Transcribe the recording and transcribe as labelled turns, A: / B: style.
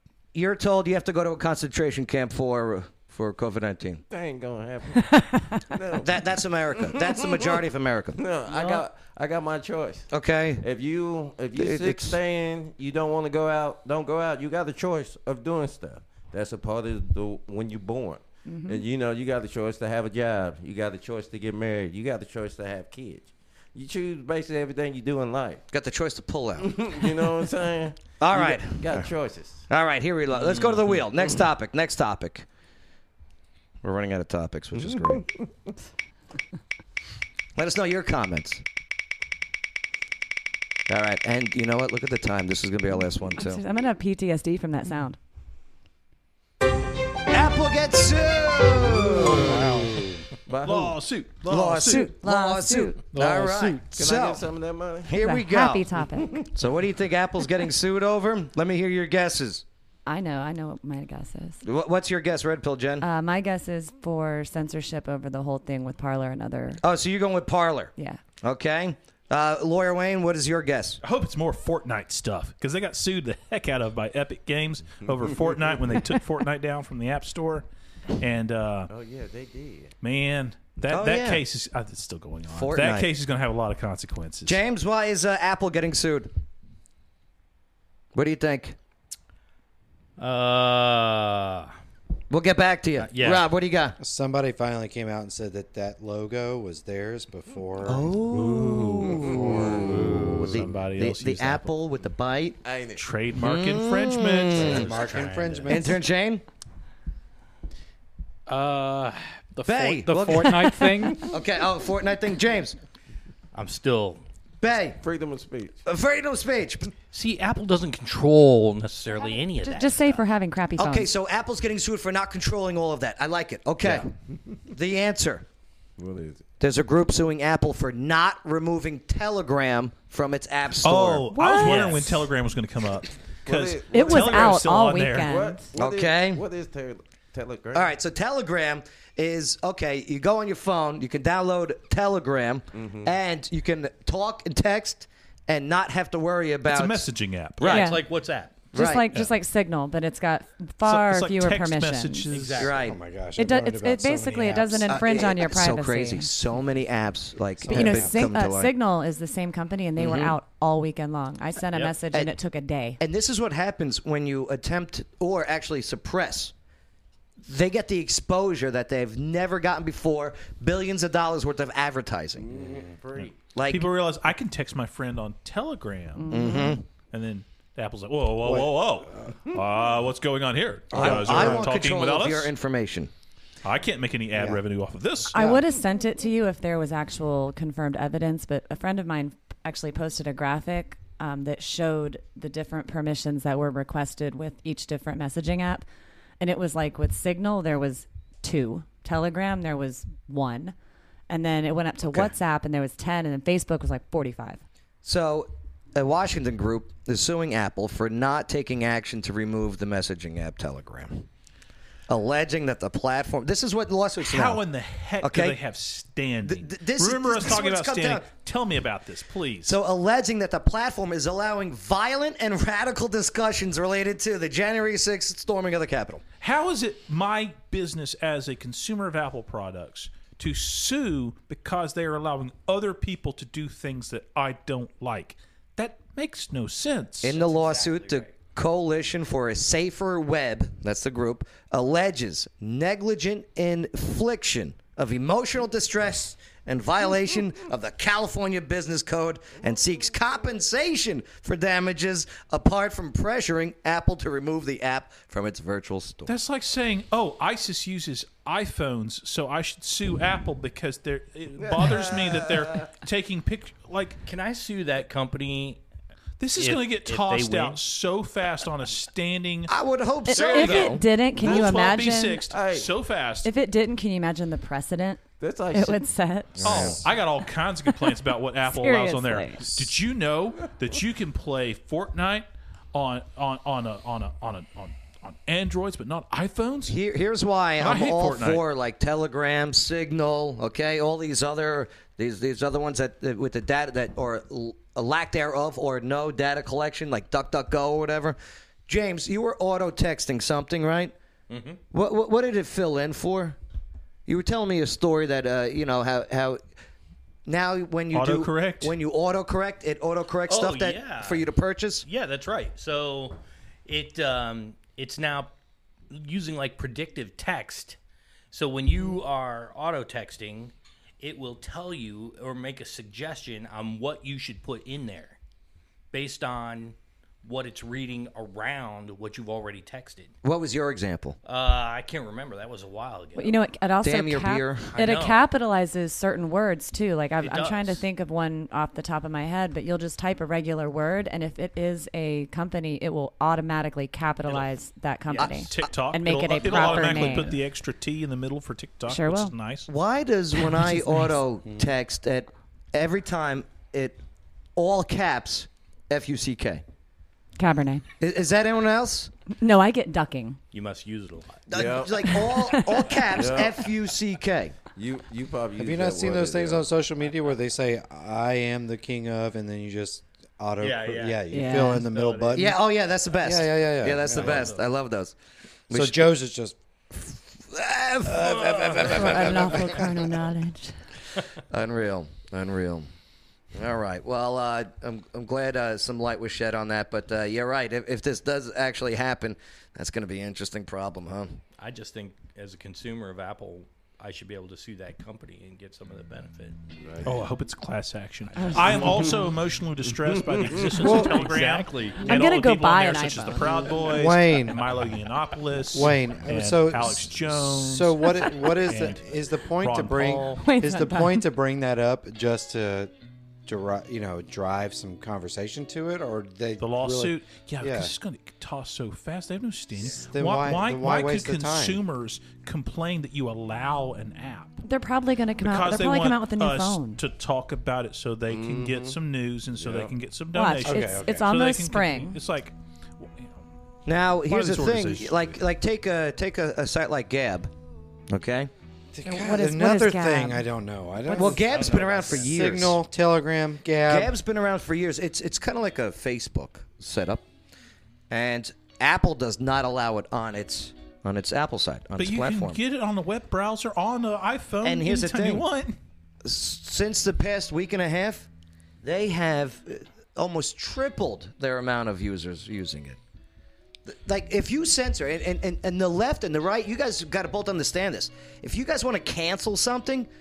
A: you're told you have to go to a concentration camp for for COVID nineteen.
B: That ain't gonna happen. no.
A: That that's America. That's the majority of America.
B: No, I got I got my choice.
A: Okay.
B: If you if you
A: It-
B: sick
A: it's-
B: staying, you don't want to go out, don't go out. You got the choice of doing stuff. That's a part of the when you're born.
C: Mhm.
B: And you know, you got the choice to have a job. You got the choice to get married. You got the choice to have kids. You choose basically everything you do in life.
A: Got the choice to pull out.
B: you know what I'm saying?
A: All
B: You
A: right.
B: Got, got choices.
A: All right, here we go. Let's go to the wheel. Next topic. Next topic. We're running out of topics, which is great. Let us know your comments. All right, and you know what? Look at the time. This is going to be our last one
D: I'm
A: too.
D: gonna have PTSD from that sound.
A: Apple gets sued.
B: By who?
E: Lawsuit.
A: Lawsuit. Lawsuit. All right.
B: Can I
A: So
B: get some of that money?
A: here
D: The
A: we go.
D: happy topic.
A: So what do you think Apple's getting sued over? Let me hear your guesses.
D: I know. I know what my guess is.
A: Wh- What's your guess, Red Pill Jen?
D: Uh, my guess is for censorship over the whole thing with Parlor and other.
A: oh, so you're going with Parlor?
D: Yeah.
A: Okay. Uh, lawyer Wayne, what is your guess?
E: I hope it's more Fortnite stuff because they got sued the heck out of by Epic Games over Fortnite when they took Fortnite down from the App Store. And uh,
B: Oh yeah, they did.
E: man, that
A: Oh,
E: that
A: yeah.
E: case is uh, it's still going on.
A: Fortnite.
E: That case is going to have a lot of consequences.
A: James, why is uh, Apple getting sued? What do you think?
F: Uh,
A: We'll get back to you.
F: yeah.
A: Rob, what do you got?
G: Somebody finally came out and said that that logo was theirs before.
E: Oh.
A: Ooh, the,
E: somebody
A: the,
E: else
A: the
E: used
A: apple with the bite.
B: Ain't it?
E: Trademark
A: Mm.
E: infringement.
G: Trademark infringement.
A: Intern Shane?
H: Uh, the,
A: Bay.
H: Fort- the
A: Well-
H: Fortnite thing.
A: Okay. Oh, Fortnite thing. James.
F: I'm still.
A: Bay.
B: Freedom of speech.
A: Uh, Freedom of speech.
F: See, Apple doesn't control necessarily any of
D: J-
F: that.
D: Just say for having crappy phones.
A: Okay, so Apple's getting sued for not controlling all of that. I like it. Okay. the answer.
B: What is it?
A: There's a group suing Apple for not removing Telegram from its app store.
E: Oh, I was wondering when Telegram was going to come up because
B: It-
D: it was out
E: still
D: all
E: on there.
D: weekend.
B: What? what is-
A: Okay.
B: what is tele- Telegram?
A: All right, so Telegram is okay. You go on your phone, you can download Telegram, and you can talk and text and not have to worry about
E: It's a messaging app.
A: Right.
D: Yeah.
F: It's like WhatsApp.
D: Just
A: Right.
D: like
A: Yeah.
D: just like Signal, but it's got far
A: it's like
D: fewer
A: text
D: permissions.
A: messages. Exactly. Right. Oh my
G: gosh,
D: It, do, it's, it basically it doesn't infringe on your privacy.
A: Uh, So crazy. So many apps like
D: But you know,
A: have been
D: Sig-
A: coming to
D: uh,
A: light.
D: Signal is the same company, and they were
A: Mhm.
D: out all weekend long. I sent a
A: Yep.
D: message, and it took a day.
A: And this is what happens when you attempt or actually suppress. They get the exposure that they've never gotten before. Billions of dollars worth of advertising. Like
E: Mm-hmm. people realize I can text my friend on Telegram,
A: Mhm.
E: and then Apple's like, whoa, whoa, whoa, whoa, uh, what's going on here? You
A: I,
E: guys are
A: I want
E: talking
A: control of
E: without us?
A: your information.
E: I can't make any ad revenue off of this.
D: I would have sent it to you if there was actual confirmed evidence, but a friend of mine actually posted a graphic um, that showed the different permissions that were requested with each different messaging app, and it was like with Signal there was two, Telegram there was one, and then it went up to WhatsApp and there was ten, and then Facebook was like forty-five.
A: So, a Washington group is suing Apple for not taking action to remove the messaging app Telegram, alleging that the platform. This is what the lawsuits.
E: How
A: now.
E: in the heck
A: Okay.
E: do they have standing?
A: this-
E: Remember us
A: this is
E: talking
A: what's
E: about
A: cut
E: standing.
A: down.
E: Tell me about this, please.
A: So, alleging that the platform is allowing violent and radical discussions related to the January 6th storming of the Capitol.
E: How is it my business as a consumer of Apple products to sue because they are allowing other people to do things that I don't like? That makes no sense.
A: In the lawsuit, the Coalition for a Safer Web, that's the group, alleges negligent infliction of emotional distress and violation of the California Business Code and seeks compensation for damages apart from pressuring Apple to remove the app from its virtual store.
E: That's like saying, "Oh, ISIS uses iPhones, so I should sue Apple because they're." It bothers me that they're taking pictures. Like,
F: can I sue that company?
E: This is
F: if-
E: going to get
F: if they
E: tossed
F: win?
E: out so fast on a standing.
A: I would hope
D: so, If it though. didn't, can you imagine-
E: so fast.
D: If it didn't, can you imagine the precedent
E: That's like
D: it
E: si-
D: would set?
E: Oh, I got all kinds of complaints about what Apple allows on there.
D: Seriously.
E: Did you know that you can play Fortnite on on on a on a on a on, on Androids but not iPhones?
A: Here, here's why
E: I
A: I'm
E: hate
A: all
E: Fortnite.
A: for like Telegram, Signal, okay, all these other these these other ones that that with the data that or l- lack thereof or no data collection like DuckDuckGo or whatever. James, you were auto texting something, right?
E: Mm-hmm.
C: Mhm.
A: What, what what did it fill in for? You were telling me a story that uh, you know how how now when you do
E: Autocorrect?
A: when you autocorrect it autocorrects
F: Oh,
A: stuff that
F: yeah.
A: for you to purchase.
F: Yeah, that's right. So it um, it's now using like predictive text. So when you
D: Hmm.
F: are auto texting, it will tell you or make a suggestion on what you should put in there based on what it's reading around what you've already texted.
A: What was your example?
F: Uh, I can't remember. That was a while ago.
D: Well, you know, it, it also
A: Damn your
D: cap-
A: beer.
F: I
D: it
F: know.
D: capitalizes certain words too. Like I'm,
F: It
D: I'm trying to
F: does.
D: think of one off the top of my head, but you'll just type a regular word, and if it is a company, it will automatically capitalize that company
E: TikTok
D: and make
E: it'll,
D: it a
E: it'll
D: proper
E: automatically
D: name.
E: put the extra T in the middle for TikTok,
D: Sure
E: which
D: will.
E: is nice.
A: Why does when
E: Which
A: I
E: is nice.
A: auto text at every time it all caps F U C K?
D: Cabernet.
A: Is, is that anyone else?
D: No, I get ducking.
F: You must use it a lot.
A: Uh, Like all all caps
G: Yeah.
A: F U C K.
B: You you probably
G: Have
B: use
G: you
B: that
G: not seen
B: word
G: those
B: in
G: things on social media where they say "I am the king of" and then you just auto?
A: Yeah, yeah.
G: you
A: Yeah.
G: fill in the middle button.
A: Yeah. Oh yeah, that's the best.
G: Yeah, yeah, yeah, yeah.
A: Yeah, that's the
G: Yeah.
A: best. I love those. We
G: So
A: should-
G: Joe's is just
D: Unlawful carnal knowledge.
A: Unreal. Unreal. All right. Well, uh, I'm, I'm glad uh, some light was shed on that. But uh, you're right. If, if this does actually happen, that's going to be an interesting problem, huh?
F: I just think as a consumer of Apple, I should be able to sue that company and get some of the benefit.
E: Oh, I hope it's class action.
F: I just-
E: I am also emotionally distressed by the existence
F: Well-
E: of Telegram.
F: Exactly.
E: and
F: I'm
E: all
F: gonna
E: the
F: go
E: people on
F: buy
E: there,
F: an
E: such as the
F: iPhone.
E: Proud Boys,
G: Wayne.
E: Milo Yiannopoulos,
G: Wayne.
E: and
G: so
E: Alex Jones.
G: So what? i- What is the
E: and
G: is the point to
E: Ron
G: bring?
E: Paul.
G: Is the point to bring that up just to, dri- you know, drive some conversation to it, or they the
E: lawsuit? yeah, because it's going to get tossed so fast. They have no standing.
G: Then
E: why,
G: why-
E: why,
G: then
E: why,
G: why
E: could
G: waste the time?
E: consumers complain that you allow an app?
D: They're probably going to come out.
E: because
D: They're
E: they
D: probably
E: want
D: come out with a new
E: us
D: phone.
E: to talk about it, so they can get
A: Mm-hmm.
G: Mhm.
E: some news and so they
G: Yeah.
E: can get some
D: Watch,
E: donations.
D: it's- Okay, okay. it's
E: So they
D: almost
E: can-
D: spring.
E: It's like
A: Now
E: Why
A: here's
E: this
A: the thing.
E: organization?
A: Like like take a take a, a site like Gab. Okay.
G: God, What is- what another is Gab? thing I don't know. I don't-
A: Well,
G: What's-
A: Gab's
G: I don't
A: been
G: know
A: around
G: about
A: for
G: that.
A: years.
G: Signal, Telegram, Gab.
A: Gab's been around for years. It's it's kind of like a Facebook setup, and Apple does not allow it on its on its Apple side on
E: But
A: its
E: you
A: platform.
E: can get it on the web browser on the iPhone.
A: and here's the
E: anytime
A: thing:
E: you want.
A: S- since the past week and a half, they have uh, almost tripled their amount of users using it. Th- Like if you censor and, and, and, and the left and the right, you guys got to both understand this. If you guys want to cancel something,